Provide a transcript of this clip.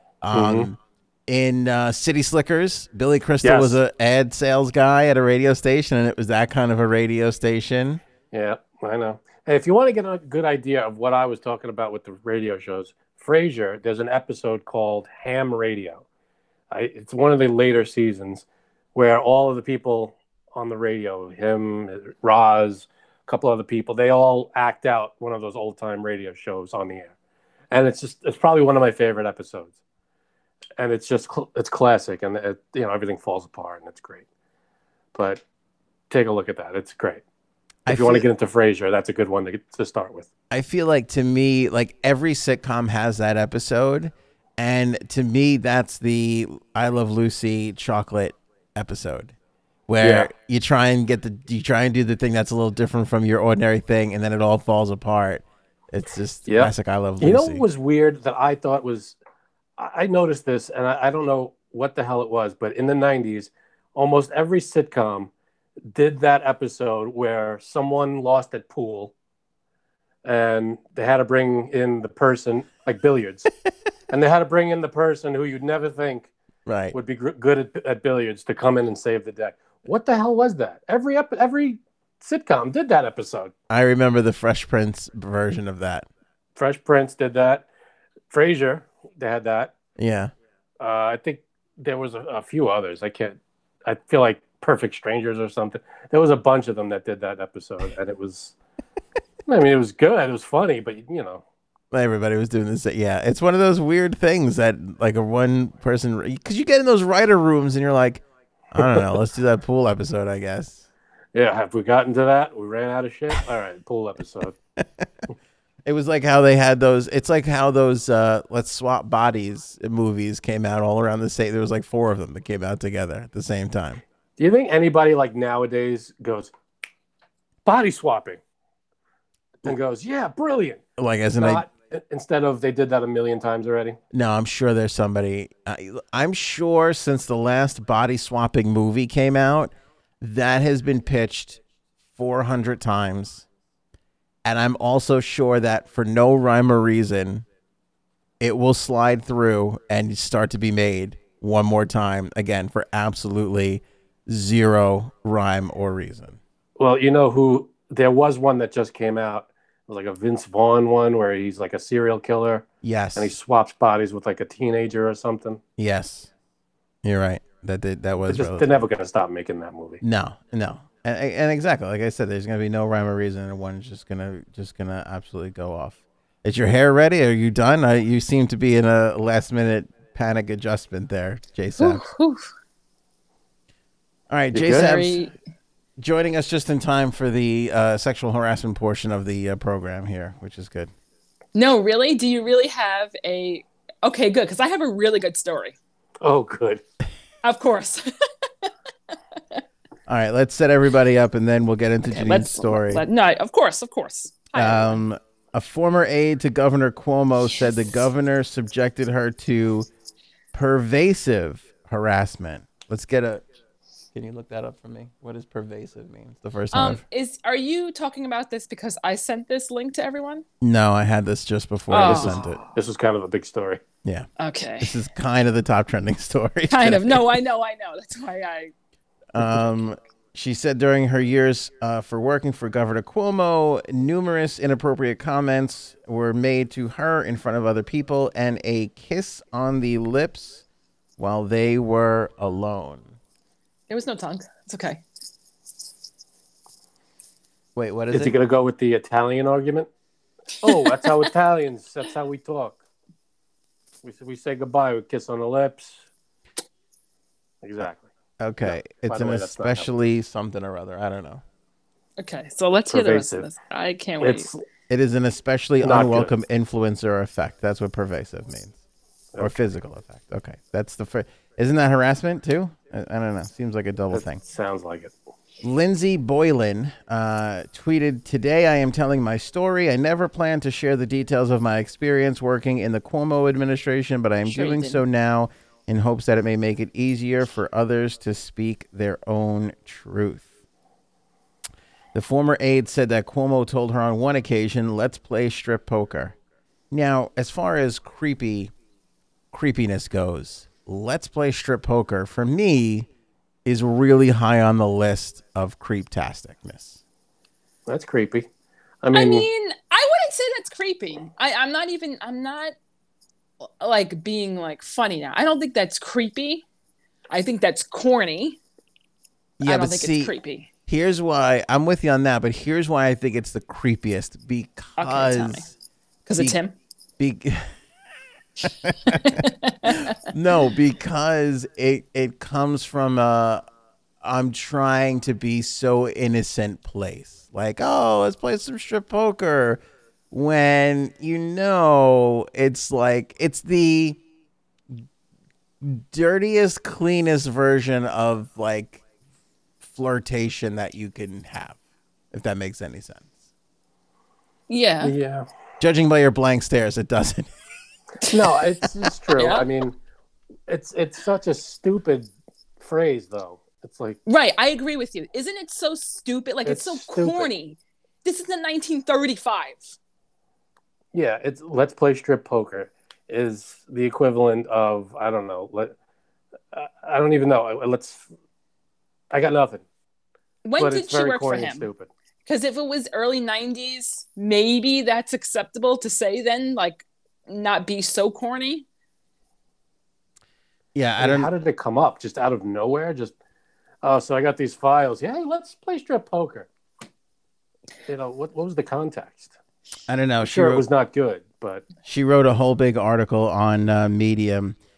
Um, In uh, City Slickers, Billy Crystal Mm-hmm. Yes. was a ad sales guy at a radio station, and it was that kind of a radio station. Yeah, I know. Hey, if you want to get a good idea of what I was talking about with the radio shows, Frasier, there's an episode called Ham Radio. I, it's one of the later seasons where all of the people on the radio, him, Roz, a couple other people, they all act out one of those old time radio shows on the air. And it's just, it's probably one of my favorite episodes. And it's just, cl- it's classic and it, you know, everything falls apart and it's great. But take a look at that. It's great I if you want to feel- get into Frasier, that's a good one to, get, to start with. I feel like to me, like every sitcom has that episode, and to me, that's the I Love Lucy chocolate episode, where Yeah. you try and get the you try and do the thing that's a little different from your ordinary thing, and then it all falls apart. It's just Yeah. classic I Love Lucy. You know what was weird that I thought was, I I noticed this, and I, I don't know what the hell it was, but in the '90s, almost every sitcom did that episode where someone lost at pool, and they had to bring in the person like billiards, and they had to bring in the person who you'd never think right? would be gr- good at, at billiards to come in and save the day. What the hell was that? Every ep- every sitcom did that episode. I remember the Fresh Prince version of that. Fresh Prince did that. Frasier, they had that. Yeah, Uh, I think there was a, a few others. I can't. I feel like Perfect Strangers or something. There was a bunch of them that did that episode, and it was. I mean, it was good. It was funny, but you know, everybody was doing this. Yeah, it's one of those weird things that like a one person because you get in those writer rooms and you're like, I don't know, let's do that pool episode, I guess. yeah. Have we gotten to that? We ran out of shit. All right, pool episode. It was like how they had those. It's like how those uh, "Let's Swap Bodies" movies came out all around the same. There was like four of them that came out together at the same time. Do you think anybody like nowadays goes body swapping and goes, yeah, brilliant? Like as an I, Not instead of they did that a million times already. no, I'm sure there's somebody. I, I'm sure since the last body swapping movie came out, that has been pitched 400 times, and I'm also sure that for no rhyme or reason, it will slide through and start to be made. one more time again for absolutely zero rhyme or reason. Well, you know who there was one that just came out. It was like a Vince Vaughn one where he's like a serial killer Yes. and he swaps bodies with like a teenager or something. yes. You're right. That did, that They're, was just, rel- they're never going to stop making that movie. No, no, and, and exactly like I said, there's gonna be no rhyme or reason, and one's just gonna just gonna absolutely go off. Is your hair ready? Are you done? I, you seem to be in a last minute panic adjustment there, J Sabs. Whew. All right, You J good? Sabs Very- joining us just in time for the uh, sexual harassment portion of the uh, program here, which is good. No, really? Do you really have a. Okay, good, because I have a really good story. Oh, good. Of course. All right, let's set everybody up, and then we'll get into Janine's Let's- story. let- no, of course, of course. Hi, Um, a former aide to Governor Cuomo said the Yes. governor subjected her to pervasive harassment. Let's get a. Can you look that up for me? What does pervasive mean? It's the first time. Um, I've- is are you talking about this because I sent this link to everyone? no, I had this just before I Oh. sent it. This was kind of a big story. Yeah, Okay. this is kind of the top trending story. Kind of. today. No, I know, I know. That's why I Um, she said during her years uh, for working for Governor Cuomo, numerous inappropriate comments were made to her in front of other people and a kiss on the lips while they were alone. there was no tongue. It's okay. Wait, what Is, is he it? going to go with the Italian argument? Oh, that's how Italians, that's how we talk. We, we say goodbye, we kiss on the lips. Exactly. Okay, by it's the an way, that's not how- especially something or other. I don't know. Okay. So let's hear the rest of this. Pervasive. I can't wait. It's It is an especially Not good. unwelcome influence or effect. That's what pervasive means, or physical effect. Okay, that's the first. Isn't that harassment too? I, I don't know. Seems like a double that thing. sounds like it. Lindsay Boylan uh, tweeted, Today I am telling my story. I never planned to share the details of my experience working in the Cuomo administration, but I am Sure you doing didn't. so now in hopes that it may make it easier for others to speak their own truth. The former aide said that Cuomo told her on one occasion, let's play strip poker. Now, as far as creepy creepiness goes, let's play strip poker for me is really high on the list of creeptasticness. That's creepy. I I mean, mean, I wouldn't say that's creepy. I, I'm not even I'm not like being like funny now. I don't think that's creepy. I think that's corny. I don't think it's creepy. Here's why I'm with you on that, but here's why I think it's the creepiest because tell me. Because it's him. Be- no, because it it comes from a I'm trying to be so innocent place. Like, oh, let's play some strip poker when you know it's like it's the dirtiest cleanest version of like flirtation that you can have if that makes any sense. Yeah. yeah. Judging by your blank stares it doesn't. No, it's, it's true. Yeah. I mean, it's it's such a stupid phrase, though. It's like Right. I agree with you. Isn't it so stupid? Like it's, It's so stupid. corny. This isn't 1935. Yeah, it's let's play strip poker is the equivalent of I don't know. Let I- I don't even know. Let's. I got nothing. When but did it's she very work for corny and him? stupid. Because if it was early 90s, maybe that's acceptable to say then, like not be so corny. Yeah, I I don't How did it come up? Just out of nowhere? Just oh, so I got these files. Yeah, hey, let's play strip poker. You know what? What was the context? I don't know. I'm She sure, wrote- it was not good, but She wrote a whole big article on uh, Medium.